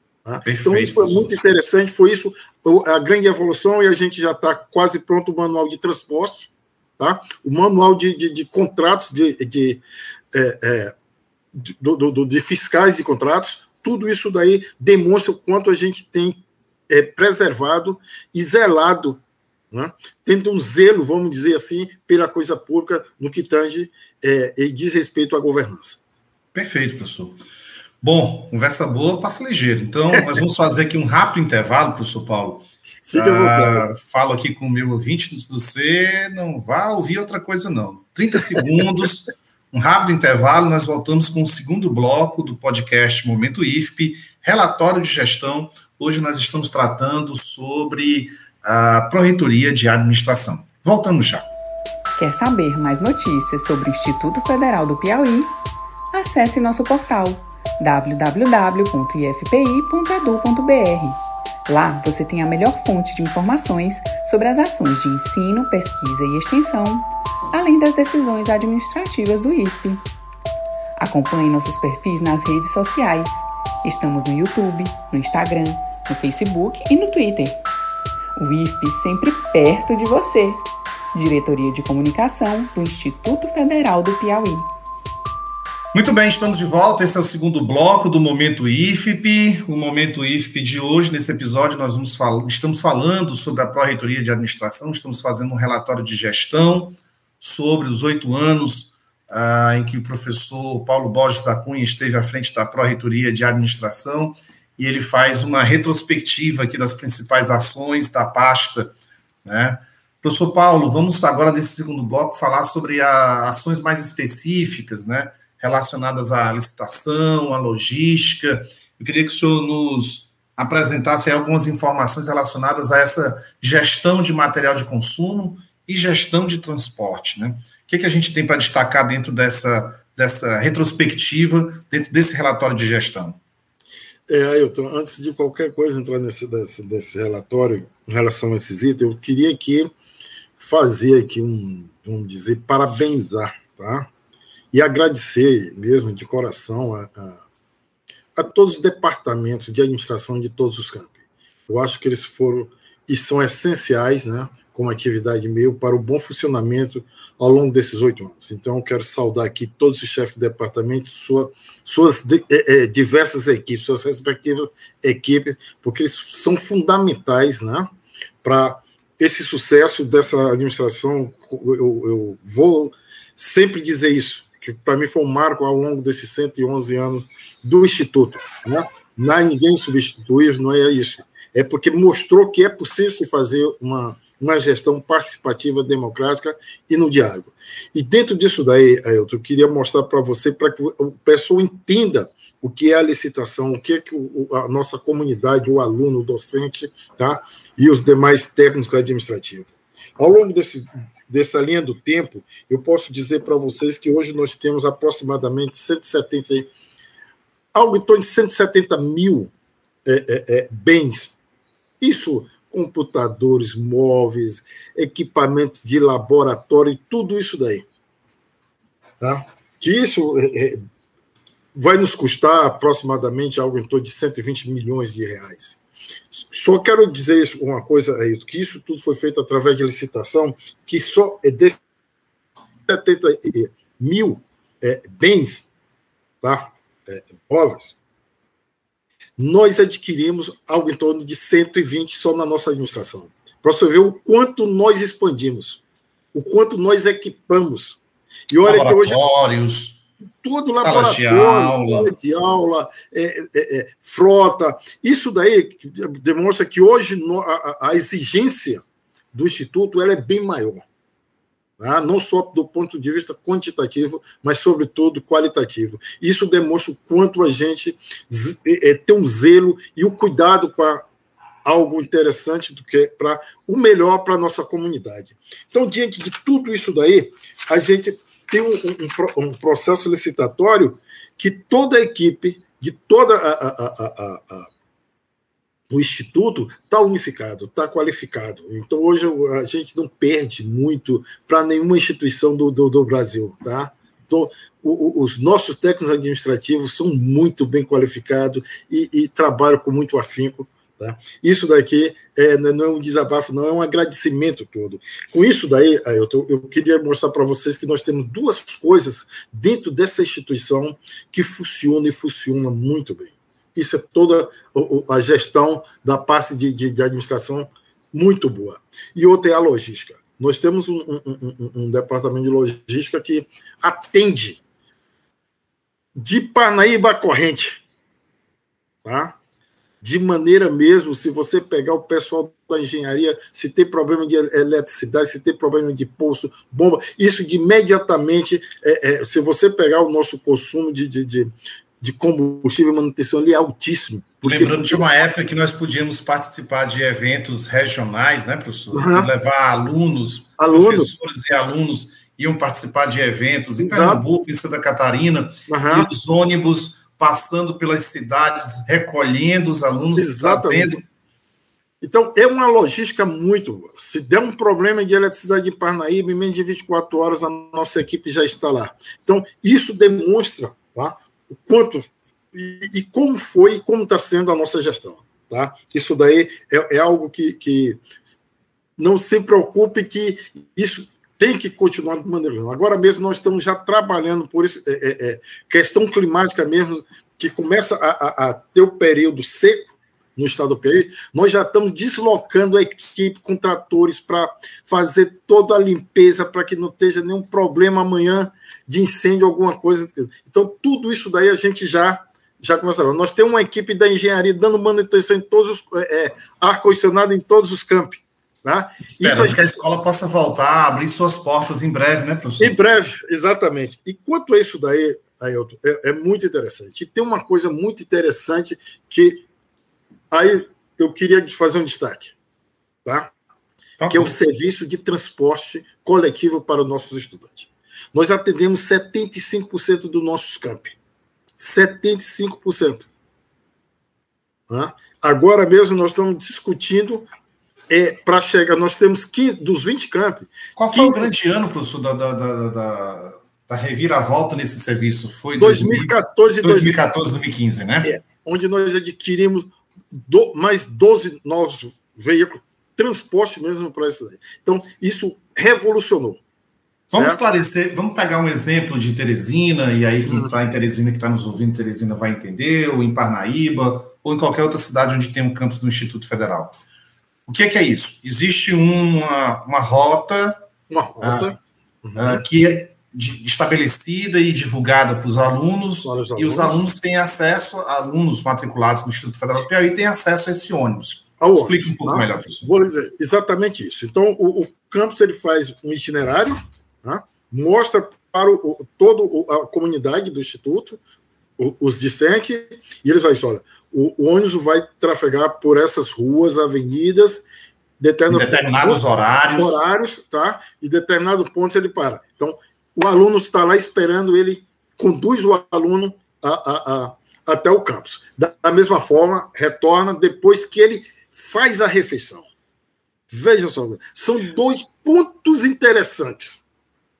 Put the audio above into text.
Tá? Então, isso foi muito interessante, foi isso a grande evolução, e a gente já está quase pronto o manual de transporte, tá? o manual de, de, de contratos de, de, é, é, do, do, de fiscais de contratos, tudo isso daí demonstra o quanto a gente tem é, preservado e zelado, né? tendo um zelo, vamos dizer assim, pela coisa pública no que tange é, e diz respeito à governança. Perfeito, professor. Bom, conversa boa, passa ligeiro. Então, nós vamos fazer aqui um rápido intervalo, professor Paulo. Fica ah, falo aqui com o meu ouvinte, você não vá ouvir outra coisa, não. 30 segundos, um rápido intervalo, nós voltamos com o segundo bloco do podcast Momento IFP, relatório de gestão. Hoje nós estamos tratando sobre a Proreitoria de Administração. Voltamos já. Quer saber mais notícias sobre o Instituto Federal do Piauí? Acesse nosso portal www.ifpi.edu.br. Lá você tem a melhor fonte de informações sobre as ações de ensino, pesquisa e extensão, além das decisões administrativas do IFP. Acompanhe nossos perfis nas redes sociais. Estamos no YouTube, no Instagram, no Facebook e no Twitter. O IFP sempre perto de você. Diretoria de Comunicação do Instituto Federal do Piauí. Muito bem, estamos de volta. Esse é o segundo bloco do Momento IFP. O Momento IFP de hoje, nesse episódio, nós fal estamos falando sobre a Pró-Reitoria de Administração, estamos fazendo um relatório de gestão sobre os oito anos ah, em que o professor Paulo Borges da Cunha esteve à frente da Pró-Reitoria de Administração e ele faz uma retrospectiva aqui das principais ações da pasta, né? Professor Paulo, vamos agora nesse segundo bloco falar sobre a, ações mais específicas, né? relacionadas à licitação, à logística. Eu queria que o senhor nos apresentasse algumas informações relacionadas a essa gestão de material de consumo e gestão de transporte. Né? O que, que a gente tem para destacar dentro dessa, dessa retrospectiva, dentro desse relatório de gestão? É, Ailton, antes de qualquer coisa entrar nesse, relatório em relação a esses itens, eu queria aqui fazer aqui um, vamos dizer, parabenizar, tá? e agradecer mesmo de coração a, a, a, todos os departamentos de administração de todos os campos. Eu acho que eles foram e são essenciais, né, como atividade meio para o bom funcionamento ao longo desses oito anos. Então, quero saudar aqui todos os chefes de departamento, sua, suas de, é, diversas equipes, suas respectivas equipes, porque eles são fundamentais, né, para esse sucesso dessa administração. Eu, eu vou sempre dizer isso que para mim foi um marco ao longo desses 111 anos do Instituto. Né? Não há ninguém substituível, não é isso. É porque mostrou que é possível se fazer uma, uma gestão participativa, democrática e no diálogo. E dentro disso daí, Ailton, eu queria mostrar para você, para que o pessoal entenda o que é a licitação, o que é que a nossa comunidade, o aluno, o docente, tá? e os demais técnicos administrativos. Ao longo desse, dessa linha do tempo, eu posso dizer para vocês que hoje nós temos aproximadamente 170, algo em torno de 170 mil é, é, é, bens. Isso, computadores, móveis, equipamentos de laboratório, tudo isso daí. Tá? Que isso é, é, vai nos custar aproximadamente algo em torno de 120 milhões de reais. Só quero dizer uma coisa aí, que isso tudo foi feito através de licitação, que só é de 70 mil é, bens, tá? É, pobres, nós adquirimos algo em torno de 120 só na nossa administração. Para você ver o quanto nós expandimos, o quanto nós equipamos. E olha que hoje todo laboratório, de aula, de aula é, é, é, frota. Isso daí demonstra que hoje a, a, exigência do Instituto ela é bem maior. Tá? Não só do ponto de vista quantitativo, mas, sobretudo, qualitativo. Isso demonstra o quanto a gente é, é, tem um zelo e o cuidado com a, algo interessante do que para o melhor para a nossa comunidade. Então, diante de tudo isso daí, a gente tem um, um, um processo licitatório que toda a equipe de toda a, a, a, o instituto está unificado, está qualificado. Então hoje a gente não perde muito para nenhuma instituição do, do, do, Brasil, tá? Então, o, o, os nossos técnicos administrativos são muito bem qualificados e, e trabalham com muito afinco. Tá? Isso daqui é, não é um desabafo, não, é um agradecimento todo. Com isso daí, Ailton, eu queria mostrar para vocês que nós temos duas coisas dentro dessa instituição que funcionam e funcionam muito bem. Isso é toda a gestão da parte de, de, de administração muito boa. E outra é a logística. Nós temos um, um, um, um departamento de logística que atende de Parnaíba a corrente. Tá? de maneira mesmo, se você pegar o pessoal da engenharia, se tem problema de eletricidade, se tem problema de poço, bomba, isso de imediatamente, é, é, se você pegar o nosso consumo de, de, de, de combustível e manutenção, ele é altíssimo. Porque... Lembrando de uma época que nós podíamos participar de eventos regionais, né, professor? Uhum. Levar alunos, alunos, professores e alunos iam participar de eventos em Exato. Pernambuco, em Santa Catarina, uhum. e os ônibus passando pelas cidades, recolhendo os alunos, Exatamente. trazendo. Então, é uma logística muito. Se der um problema de eletricidade em Parnaíba, em menos de 24 horas a nossa equipe já está lá. Então, isso demonstra tá, o quanto e, e como foi e como está sendo a nossa gestão. Tá? Isso daí é, é algo que, que não se preocupe que isso tem que continuar de maneira. Agora mesmo nós estamos já trabalhando por isso, é, é, é questão climática mesmo, que começa a, a, a, ter o período seco no estado do Piauí, nós já estamos deslocando a equipe com tratores para fazer toda a limpeza para que não esteja nenhum problema amanhã de incêndio, alguma coisa. Então, tudo isso daí a gente já já começa. Nós temos uma equipe da engenharia dando manutenção em todos os é, é ar-condicionado em todos os campos. Tá? Esperando Isso, que a escola possa voltar a abrir suas portas em breve, né, professor? Em breve, exatamente. E quanto a isso daí, Ailton, é, é muito interessante. E tem uma coisa muito interessante que aí eu queria fazer um destaque, tá? tá que é o serviço de transporte coletivo para os nossos estudantes. Nós atendemos 75% dos nossos campi. 75%. Tá? Agora mesmo nós estamos discutindo é, para chegar, nós temos 15, dos 20 campos. Qual foi 15... o grande ano, professor, da, da, da, da, da reviravolta nesse serviço? Foi 2014 e 2014, 2015, né? É, onde nós adquirimos do, mais 12 novos veículos, transporte mesmo para isso aí. Então, isso revolucionou. Vamos certo? esclarecer, vamos pegar um exemplo de Teresina, e aí quem está uhum. em Teresina, que está nos ouvindo, Teresina vai entender, ou em Parnaíba, ou em qualquer outra cidade onde tem um campus do Instituto Federal. O que é, que é isso? Existe uma, uma rota, uma rota. Uh, uhum. uh, que é de, estabelecida e divulgada para os alunos, alunos, e os alunos têm acesso, alunos matriculados no Instituto Federal do Piauí têm acesso a esse ônibus. Ao Explique um pouco né? melhor, professor. Vou dizer, exatamente isso. Então, o, o campus ele faz um itinerário, né? mostra para o, toda a comunidade do Instituto, os discentes, e eles vão dizer, olha, o, o ônibus vai trafegar por essas ruas, avenidas, determinados, determinados horários. horários, tá? E determinado ponto ele para. Então, o aluno está lá esperando, ele conduz o aluno a, a, a, até o campus. Da, da mesma forma, retorna depois que ele faz a refeição. Veja só, são dois pontos interessantes.